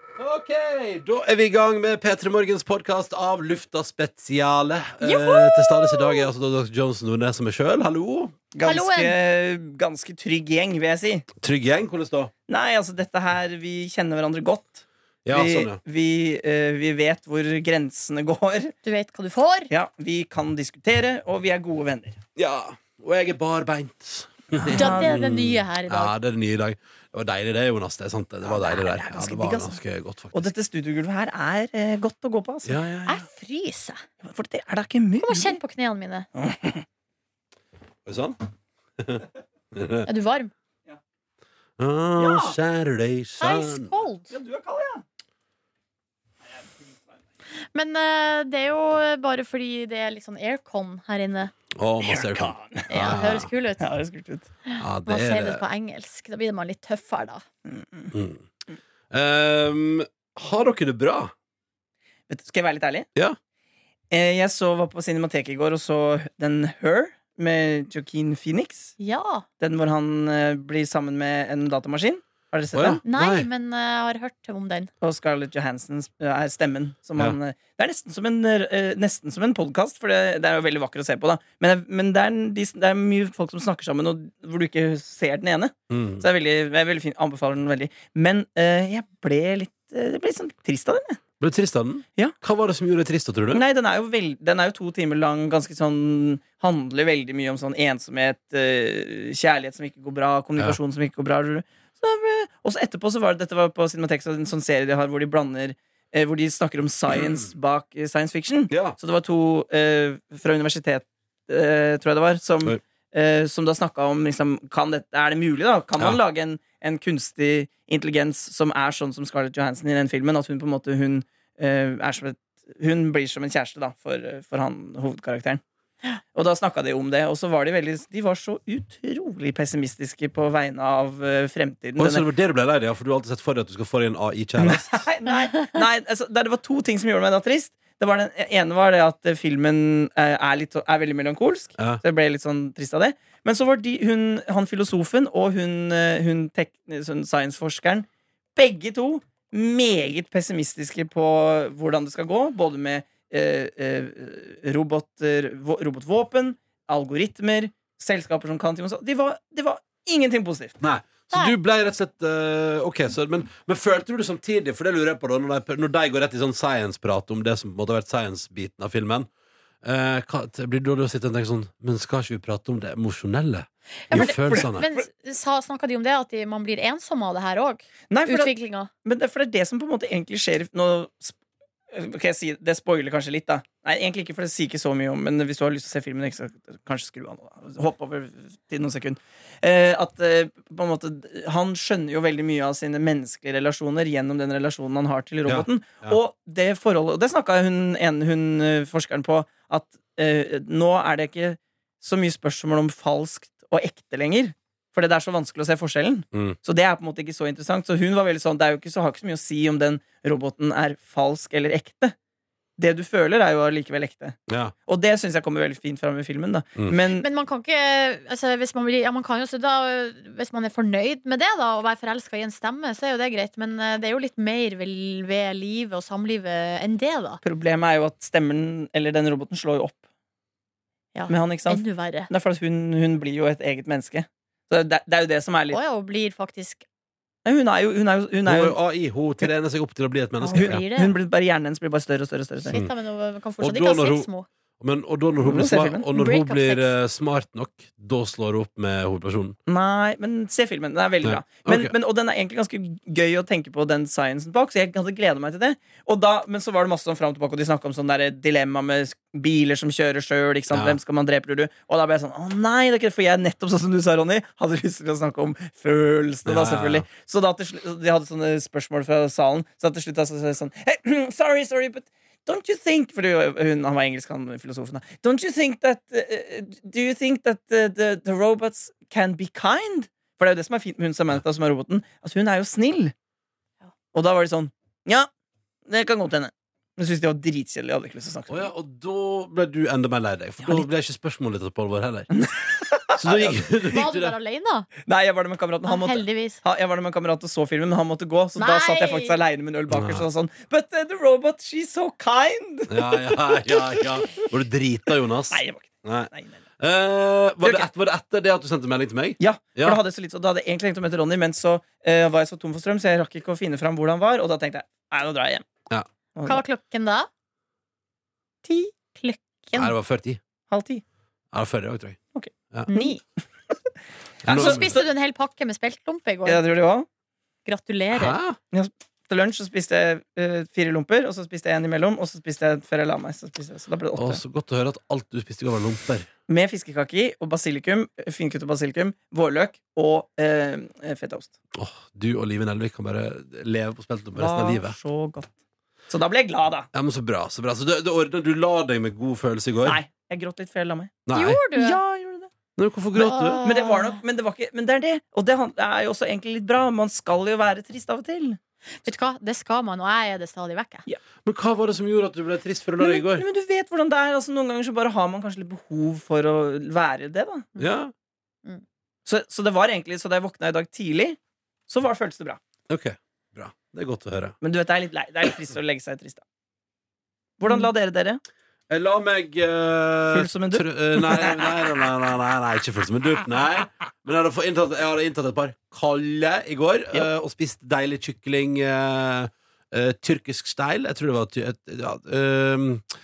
Ok, Da er vi i gang med P3 Morgens podkast av Lufta Spesiale. Eh, til stades i dag er altså da Dr. Jones Nordnes som er sjøl. Hallo. Ganske, ganske trygg gjeng, vil jeg si. Trygg gjeng, hvordan da? Nei, altså dette her Vi kjenner hverandre godt. Ja, vi, sånn, ja. vi, eh, vi vet hvor grensene går. Du vet hva du får. Ja, Vi kan diskutere, og vi er gode venner. ja. Og jeg er barbeint. Ja, det er det nye her i dag. Ja, det er det nye i dag. Det var deilig det, Jonas. Det er sant. Det Det var deilig der. Ja, det var ganske godt, Og faktisk. dette studiogulvet her er eh, godt å gå på. Altså. Ja, ja, ja. Jeg fryser. For det er da ikke mye Kom og kjenn på knærne mine. Er det Sånn. Er du varm? Oh, Saturday Ice sun. cold. Ja, du er kald, ja. Men eh, det er jo bare fordi det er litt sånn aircon her inne. Å, masse aircon. Ja, det høres kul ut. Ja, det er skult ut. Ja, det Man sier er det det. på engelsk. Da blir man litt tøffere, da. Mm. Um, har dere det bra? Vet du, Skal jeg være litt ærlig? Ja. Eh, Jeg så, var på Cinemateket i går og så den Her med Joaquin Phoenix. Ja. Den hvor han eh, blir sammen med en datamaskin. Har dere sett Å, ja. den? Nei, Nei. men eh, jeg har hørt om den. Og Scarlett Johansson eh, er stemmen. Som Ja. han, eh, det er nesten som en, eh, nesten som en podkast, for det, det er jo veldig vakker å se på. Da. Men, eh, men det, er, en- de, det er mye folk som snakker sammen, og hvor du ikke ser den ene. Mm. Så det er veldig, det er veldig fint. Anbefaler den veldig. Men eh, jeg ble litt eh, jeg ble litt sånn trist av den. jeg. Ble du trist av den? Ja. Hva var det som gjorde deg trist, da, tror du? Nei, den er, jo veld, den er jo to timer lang, ganske sånn Handler veldig mye om sånn ensomhet, eh, kjærlighet som ikke går bra, kommunikasjon som ikke går bra. tror du. Så da ble- Og så etterpå så var det dette var på Cinematex, en sånn serie de har hvor de blander eh, Hvor de snakker om science bak eh, science fiction. Ja. Så det var to eh, fra universitet, eh, tror jeg det var, som, Oi. eh, som da snakka om liksom, kan det, Er det mulig, da? Kan man Ja. lage en, en kunstig intelligens som er sånn som Scarlett Johansson i den filmen? At hun på en måte hun, eh, er som et, hun blir som en kjæreste da, for, eh, for han hovedkarakteren. Og da snakka de om det, og så var de veldig De var så utrolig pessimistiske på vegne av eh, fremtiden. Oi, Denne- så det var det du ble lei deg av, for du har alltid sett for deg at du skal få deg en AI-kjæreste. Nei, nei, nei altså, det det var to ting som gjorde meg da trist. Det var den ene var det at eh, filmen eh, er, litt, er veldig melankolsk. Ja. Så jeg ble litt sånn trist av det. Men så var de, hun, han filosofen og hun, eh, hun, tek- sånn science-forskeren begge to meget pessimistiske på hvordan det skal gå. Både med eh, eh, roboter, vå- robotvåpen, algoritmer, selskaper som kan ting. og så. De var, det var ingenting positivt. Nei. Så du ble rett og slett eh, Ok, så, men, men følte du det samtidig, for det lurer jeg på, da, når de, når de går rett i sånn science-prat om det som på en måte har vært science-biten av filmen eh, hva, Blir du da å sitte og tenke sånn Men skal ikke vi prate om det emosjonelle? I Ja, men det- følelsene? Men sa- snakka de om det, at de, man blir ensom av det her òg? Nei, for det- Utviklinga. Men det, for det er det som på en måte egentlig skjer Nå kan jeg si Det spoiler kanskje litt, da. Nei, egentlig ikke, for det sier ikke så mye om Men hvis du har lyst til å se filmen, ikke så, kanskje skru av nå. da. Hopp over til noen sekunder. Eh, at eh, på en måte Han skjønner jo veldig mye av sine menneskelige relasjoner gjennom den relasjonen han har til roboten. ja. Og det forholdet Og det snakka hun, en- hun eh, forskeren på, at eh, nå er det ikke så mye spørsmål om falskt og ekte lenger. For det er så vanskelig å se forskjellen. Mm. Så det er på en måte ikke så interessant. Så hun var veldig sånn, det er jo ikke så, har ikke så mye å si om den roboten er falsk eller ekte. Det du føler, er jo allikevel ekte. Ja. Og det syns jeg kommer veldig fint fram i filmen. da Mm. Men, Men man kan ikke altså, hvis, man blir, ja, man kan jo, så da, hvis man er fornøyd med det, da, å være forelska i en stemme, så er jo det greit. Men eh, det er jo litt mer ved, ved livet og samlivet enn det, da. problemet er jo at stemmen, eller den roboten, slår jo opp Ja. med han, ikke sant? Enda verre. Det er for at hun, hun blir jo et eget menneske. Så det, det er jo det som er Å litt ja, og blir faktisk Nei, Hun er jo, hun er jo, hun Hun er er jo jo AI, hun trener seg opp til å bli et menneske. hun, blir det. hun blir bare, Hjernen hennes blir bare større og større. og større, og større. Shit, da, men man kan Mm. Og fortsatt da ikke ha når hun- sex med henne. Men, og da når hun Må blir, se smart, filmen. og når hun Breakup blir sex. eh, smart nok, da slår hun opp med hovedpersonen. Nei, men se filmen. Den er Ja, veldig bra. Men, ok. men, og den er egentlig ganske gøy å tenke på, den sciencen bak, så jeg hadde gleda meg til det. Og da, men så var det masse sånn fram og tilbake, og de snakka om sånn der dilemma med sk- biler som kjører sjøl. ikke sant? Ja. Hvem skal man drepe, tror du? Og da ble jeg sånn Å nei, det er ikke det. For jeg nettopp sånn som du sa, Ronny, hadde lyst til å snakke om følelsene, Ja, ja, da, ja. selvfølgelig. Så da til slutt De hadde sånne spørsmål fra salen, så til slutt da, så, så, sånn hey, Sorry, sorry, but Don't you think Fordi hun, han var engelsk, han filosofen. da. Don't you think that eh, Do you think that eh, the, the robots can be kind? For det er jo det som er fint med hun Samantha, som er roboten, at hun er jo snill. Ja. Og da var de sånn Ja, det kan godt hende. Men jeg synes de var dritkjedelige. Jeg hadde ikke lyst til å snakke Å med ja, dem. og da ble du enda mer lei deg, for Ja, da ble ikke spørsmålet tatt på alvor heller. Så nå gikk, nå gikk Var du du der der. alene? Nei, jeg var der med kameraten. Han måtte, Heldigvis. Ha- Jeg var der med en kamerat og så filmen, men han måtte gå. Så Nei! da satt jeg faktisk aleine med en øl bakerst Ja. og sånn But uh, the robot, she's so kind! Ja, ja, ja, ja. Var du drita, Jonas? Nei, det var ikke Nei. nei, nei, nei. Eh, var, Det er det ok. et, var det etter det at du sendte melding til meg? Ja, Ja. for da hadde jeg så litt, og da hadde jeg egentlig tenkt å møte Ronny, men så eh, var jeg så tom for strøm, så jeg rakk ikke å finne fram hvor han var, og da tenkte jeg nei, nå drar jeg hjem. Ja. Og Hva var klokken da? Ti? Nei, det var før ti. Halv ti? Ja, det var før det også, tror jeg. Mm. Ni. Ja, Nå- Så spiste du en hel pakke med speltlompe i går. Jeg tror det var. Gratulerer. Hæ? Til lunsj så spiste jeg eh, fire lomper, og så spiste jeg en imellom, og så spiste jeg før jeg la meg. Så, spiste jeg, så da ble det Å, åtte. så godt å høre at alt du spiste i går, var lomper. Med fiskekake i, og basilikum, eh, finkuttet basilikum, vårløk og eh, fetaost. Åh, du og Live Nelvik kan bare leve på speltet på resten av Var livet. så godt. Så da ble jeg glad, da. Ja, men Så bra. så bra Så Du, du, ordnet- du la deg med god følelse i går? Nei, jeg gråt litt før jeg la meg. Nei. Gjorde du? Ja, jeg gjorde det. Nei, men hvorfor gråt du? Ah. Men det var nok Men det, var ikke, men det er det. Og det han- er jo også egentlig litt bra. Man skal jo være trist av og til. Vet du hva, det skal man, og jeg er det stadig vekk. jeg. Men hva var det som gjorde at du ble trist for å la Men, deg i går? men du vet hvordan det er. Altså, noen ganger så bare har man kanskje litt behov for å være det, da. Ja, Så, så det var egentlig Så da jeg våkna i dag tidlig, så var, føltes det bra. ok Bra, det er godt å høre Men du vet, det er litt, lei, det er litt trist å legge seg trist, da. Hvordan la dere dere? Jeg la meg eh, Full som en durp? tr- eh, nei, nei, nei, nei, nei, nei, nei, ikke full som en durp, nei Men jeg hadde, fått inntatt, jeg hadde inntatt et par kalde i går Ja. eh, Og spist deilig kykling eh, eh, Tyrkisk steil Jeg tror det var ty- et, ja, ehm,